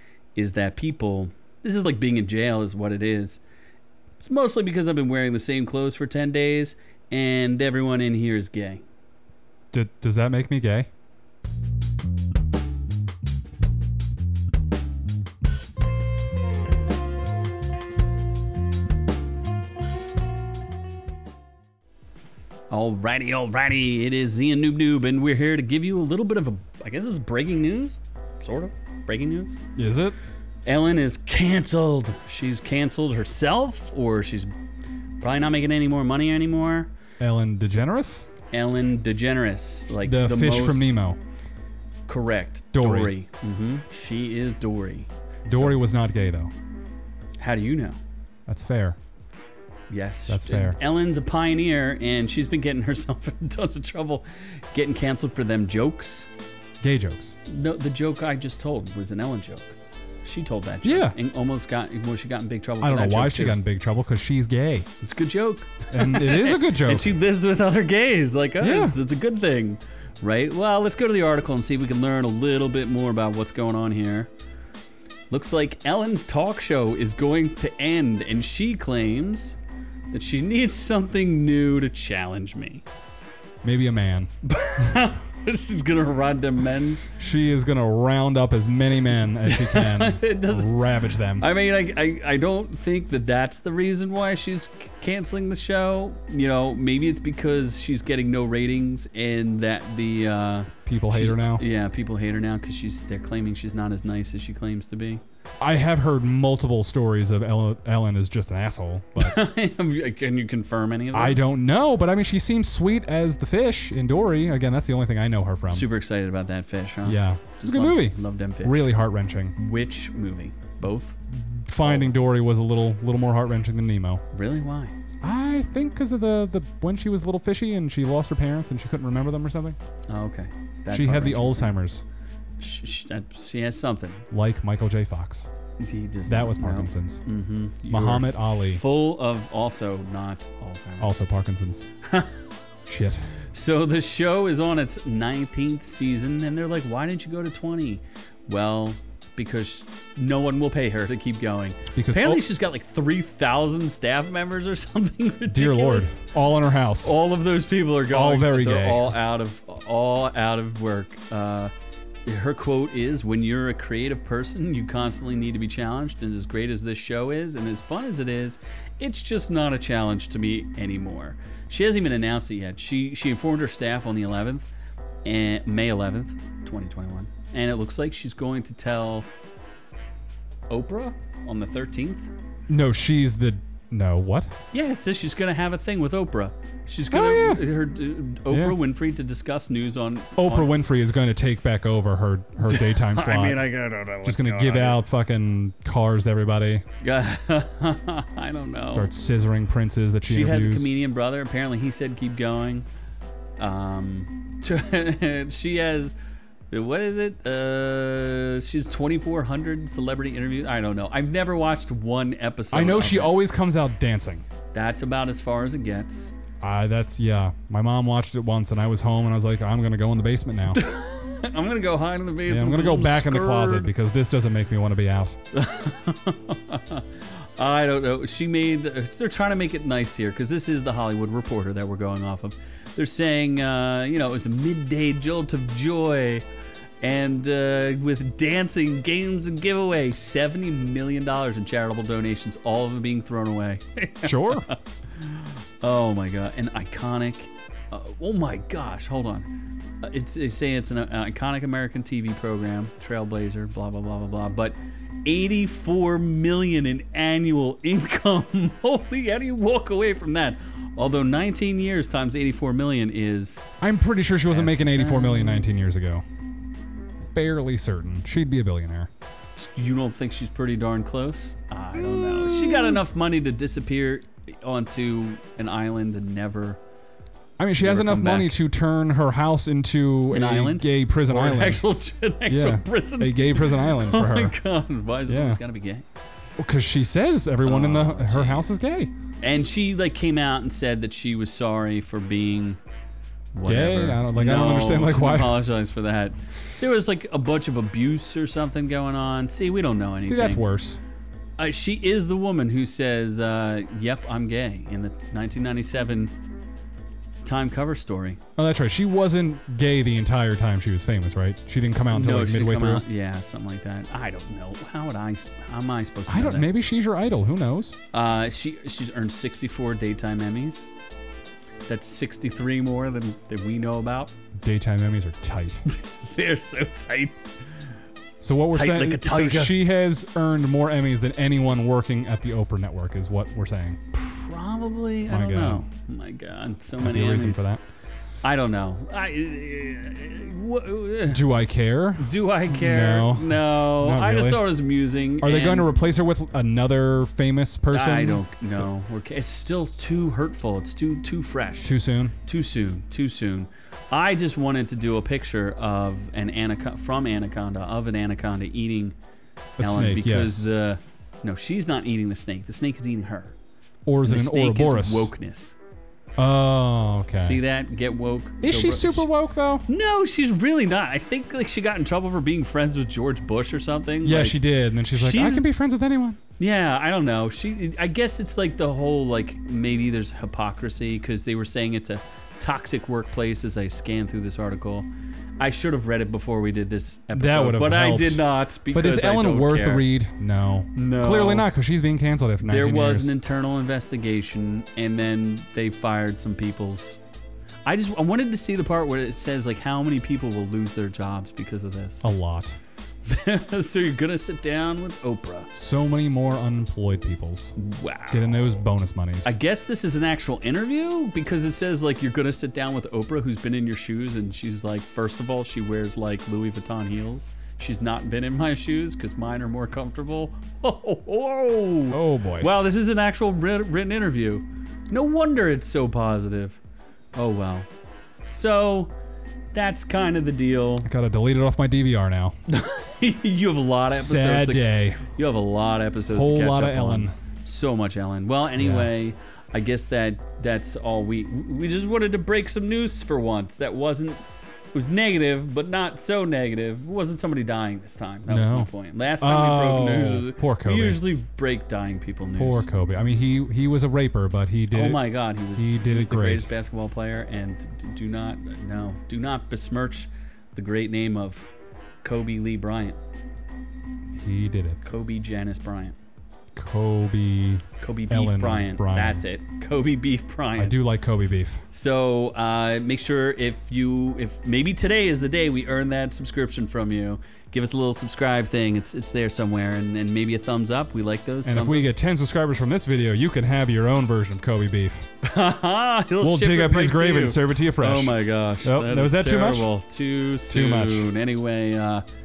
is that people, this is like being in jail, is what it is. It's mostly because I've been wearing the same clothes for 10 days and everyone in here is gay. D- does that make me gay? Alrighty, alrighty. It is Z and Noob Noob, and we're here to give you a little bit of a, I guess it's breaking news, sort of breaking news. Is it? Ellen is canceled. She's canceled herself, or she's probably not making any more money anymore. Ellen DeGeneres? Ellen DeGeneres, like The, the, fish most from Nemo. correct. Dory. Mm-hmm. She is Dory. Dory was not gay though. How do you know? That's fair. Yes, That's fair. Ellen's a pioneer, and she's been getting herself in tons of trouble, getting canceled for them jokes. Gay jokes. No, the joke I just told was an Ellen joke. She told that joke. Yeah. And almost got, well, she got in big trouble. I don't know why she too. got in big trouble because she's gay, It's a good joke. and it is a good joke. And she lives with other gays. Like, oh, Yeah. it's, it's a good thing. Right? Well, let's go to the article and see if we can learn a little bit more about what's going on here. Looks like Ellen's talk show is going to end, and she claims that she needs something new to challenge me. Maybe a man. She's gonna run to men's. She is gonna round up as many men as she can, It doesn't- ravage them. I mean, I, I, I don't think that that's the reason why she's c- canceling the show. You know, maybe it's because she's getting no ratings and that the uh, People hate her now. Yeah, people hate her now because she's they're claiming she's not as nice as she claims to be. I have heard multiple stories of Ellen, Ellen is just an asshole, but Can you confirm any of those? I don't know. But I mean, she seems sweet as the fish in Dory. Again, that's the only thing I know her from. Super excited about that fish, huh? Yeah, it's a good love, movie. Love them fish. Really heart wrenching. Which movie? Both? Finding Dory was a little little more heart wrenching than Nemo. Really? Why? I think because of the, the when she was a little fishy and she lost her parents and she couldn't remember them or something. Oh, okay. That's she had the. Alzheimer's, Sh- She has something. like Michael J. Fox. He does That was know. Parkinson's. Mhm. Muhammad Ali. Full of also not Alzheimer's. Also Parkinson's. Shit. So the show is on its 19th season, and they're like, why didn't you go to 20? Well, because no one will pay her to keep going. Because Apparently, oh- she's got like 3,000 staff members or something ridiculous. Dear Lord, all in her house. All of those people are going. All very they're gay. All out of all out of work. Uh, her quote is, "When you're a creative person, you constantly need to be challenged. And as great as this show is, and as fun as it is, it's just not a challenge to me anymore." She hasn't even announced it yet. She she informed her staff on the 11th, and May 11th, 2021, and it looks like she's going to tell Oprah on the 13th. No, she's the no what? Yeah, it says she's gonna have a thing with Oprah. She's gonna Oh, yeah. her uh, Oprah Yeah. Winfrey to discuss news on Oprah on- Winfrey is going to take back over her her daytime slot. I mean, I don't know. She's going to going give out fucking cars to everybody. I don't know. Start scissoring princes that she, she has a comedian brother. Apparently, he said keep going. Um, she has. What is it? Uh, she's 2,400 celebrity interviews. I don't know. I've never watched one episode. I know she it. always comes out dancing. That's about as far as it gets. Uh, that's yeah. My mom watched it once, and I was home, and I was like, I'm gonna go in the basement now. I'm gonna go hide in the basement. Yeah, I'm gonna go back in the closet because this doesn't make me want to be out. I don't know. She made. They're trying to make it nice here because this is the Hollywood Reporter that we're going off of. They're saying, uh, you know, it was a midday jolt of joy, and uh, with dancing, games, and giveaway, seventy million dollars in charitable donations, all of them being thrown away. Sure. oh my god, an iconic. Uh, oh my gosh, hold on. Uh, it's they say it's an uh, iconic American TV program, Trailblazer, blah blah blah blah blah. But 84 million in annual income. Holy, how do you walk away from that? Although 19 years times 84 million is I'm pretty sure she wasn't making 84 million 19 years ago. Fairly certain she'd be a billionaire. you don't think she's pretty darn close? I don't know. She got enough money to disappear onto an island and never I mean, she has enough money back. to turn her house into An a island? gay prison or island. an actual, an actual yeah, prison. a gay prison island for her. oh my god, why is it Yeah. always gotta be gay? Because she says everyone in the Oh, her geez. house is gay. And she like came out and said that she was sorry for being whatever. I don't- like, I don't understand, like, why- Apologize for that. There was like a bunch of abuse or something going on. See, we don't know anything. See, that's worse. Uh, she is the woman who says, uh, "Yep, I'm gay" in the 1997 Time cover story. Oh, that's right. She wasn't gay the entire time she was famous, right? She didn't come out until no, like she midway through. out, yeah, something like that. I don't know. How would I? How am I supposed to? I don't. that? Maybe she's your idol. Who knows? Uh, she she's earned 64 daytime Emmys. That's 63 more than, than we know about. Daytime Emmys are tight. They're so tight. So what we're Tight saying, like a so she has earned more Emmys than anyone working at the Oprah Network, is what we're saying. Probably. I don't God. know. Oh my God, so many reason Emmys. for that. I don't know. I, uh, wh- Do I care? do I care? No. No. Not I just thought it was amusing. Are they going to replace her with another famous person? I don't know. It's still too hurtful. It's too too fresh. Too soon. too soon. Too soon. I just wanted to do a picture of an anaconda from Anaconda of an anaconda eating A Ellen snake, because yes. the no, she's not eating the snake. The snake is eating her. Or is it an snake Ouroboros? is wokeness. Oh, okay. See that? Get woke. Is she super woke though? No, she's really not. I think like she got in trouble for being friends with George Bush or something. Yeah, Like, she did. And then she's like, I can be friends with anyone. Yeah, I don't know. She, I guess it's like the whole like maybe there's hypocrisy because they were saying it's a toxic workplace. As I scanned through this article, I should have read it before we did this episode, would've but I did not. Because But is I Ellen worth care. a read? No. No. Clearly not, because she's being canceled after 19 There was years. an internal investigation, and then they fired some people's. I just I wanted to see the part where it says like how many people will lose their jobs because of this. a lot. so you're gonna sit down with Oprah. So many more unemployed peoples Wow. getting those bonus monies. I guess this is an actual interview because it says like you're gonna sit down with Oprah, who's been in your shoes, and she's like, first of all, she wears like Louis Vuitton heels. She's not been in my shoes because mine are more comfortable. Oh, oh, oh boy. wow! This is an actual writ- written interview. No wonder it's so positive. Oh well. So that's kind of the deal. I gotta delete it off my DVR now. you have a lot of episodes. Sad to- day. You have a lot of episodes. Whole to catch lot of up Ellen. On. So much Ellen. Well, anyway, I guess that that's all we we just wanted to break some news for once. That wasn't was negative, but not so negative. It wasn't somebody dying this time. That was my point. Last time we Oh, broke news, poor Kobe. we usually break dying people news. Poor Kobe. I mean, he he was a raper, but he did. Oh my God, he was he did was it the great. greatest basketball player, and do not no, do not besmirch the great name of Kobe Lee Bryant, He did it. Kobe Janice Bryant. Kobe. Kobe Beef Ellen Bryant. Bryant. That's it. Kobe Beef Bryant. I do like Kobe beef. So uh, make sure if you if maybe today is the day we earn that subscription from you, give us a little subscribe thing. It's it's there somewhere, and, and maybe a thumbs up. We like those. And if thumbs we get 10 subscribers from this video, you can have your own version of Kobe beef. We'll dig up his grave and serve it to you fresh. Oh my gosh. Oh, that was that too much? terrible. Too soon. much. Anyway, uh,